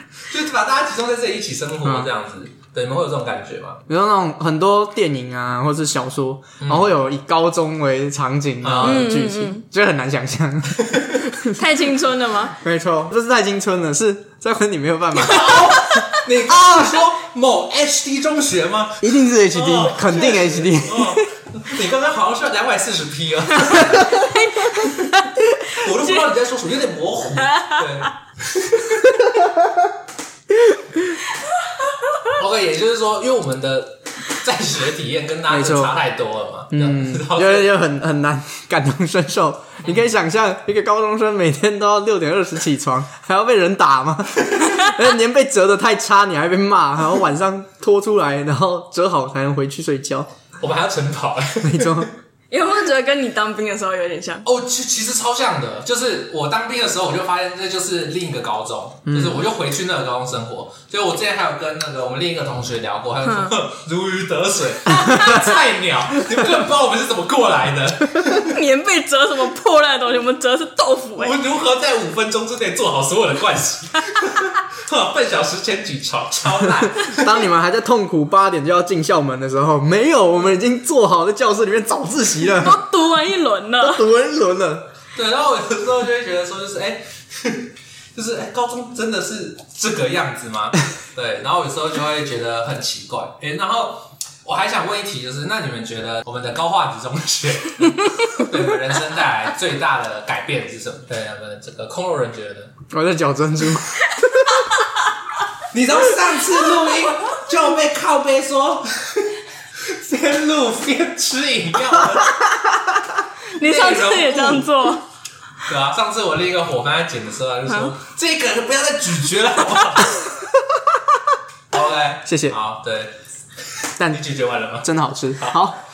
就是把大家集中在这里一起生嗯活这样子。对，你们会有这种感觉吗？比如说那种很多电影啊，或是小说，然后会有以高中为场景啊的剧嗯情，就很难想象。 太青春了吗？没错，不是太青春了，是在婚礼没有办法， 你刚刚说某 HD 中学吗？ 一定是哦 HD，肯定 HD。哦，你刚刚好像是两百四十 P 啊， 我都不知道你在说什么，有点模糊。对。OK，也就是说，因为我们的在学体验跟大家没就错差太多了嘛，嗯然，后就就很很难感同身受。你可以想象，一个高中生每天都要六点二十起床，还要被人打吗？ 而且连被折的太差，你还被骂，然后晚上拖出来，然后折好才能回去睡觉。 我们还要晨跑。没错，有没有觉得跟你当兵的时候有点像？哦，其其实超像的，就是我当兵的时候，我就发现这就是另一个高中，就是我就回去那个高中生活。所以我之前还有跟那个我们另一个同学聊过，他就说哼如鱼得水， 菜鸟，你们根本不知道我们是怎么过来的，棉被折什么破烂的东西，我们折的是豆腐我哎、们如何在五分钟之内做好所有的惯习， 哼半小时前举超超烂。 当你们还在痛苦八点就要进校门的时候，没有，我们已经做好在教室里面早自习了， 都读完一轮了。读完一轮了。对，然后我有时候就会觉得说，就是哎、就是哎、高中真的是这个样子吗？对，然后有时候就会觉得很奇怪。哎、然后我还想问一题，就是那你们觉得我们的高画质中学对你们人生带来最大的改变是什么？对，我们这个空肉人觉得呢，我在嚼珍珠，你从上次录音就被靠背说。 边录边吃饮料的，你上次也这样做，对啊，上次我另一个伙伴在剪的时候，他就啊说：“这个不要再咀嚼了，好不 好？”OK，谢谢好，对，但你咀嚼完了吗？ 真好吃。好，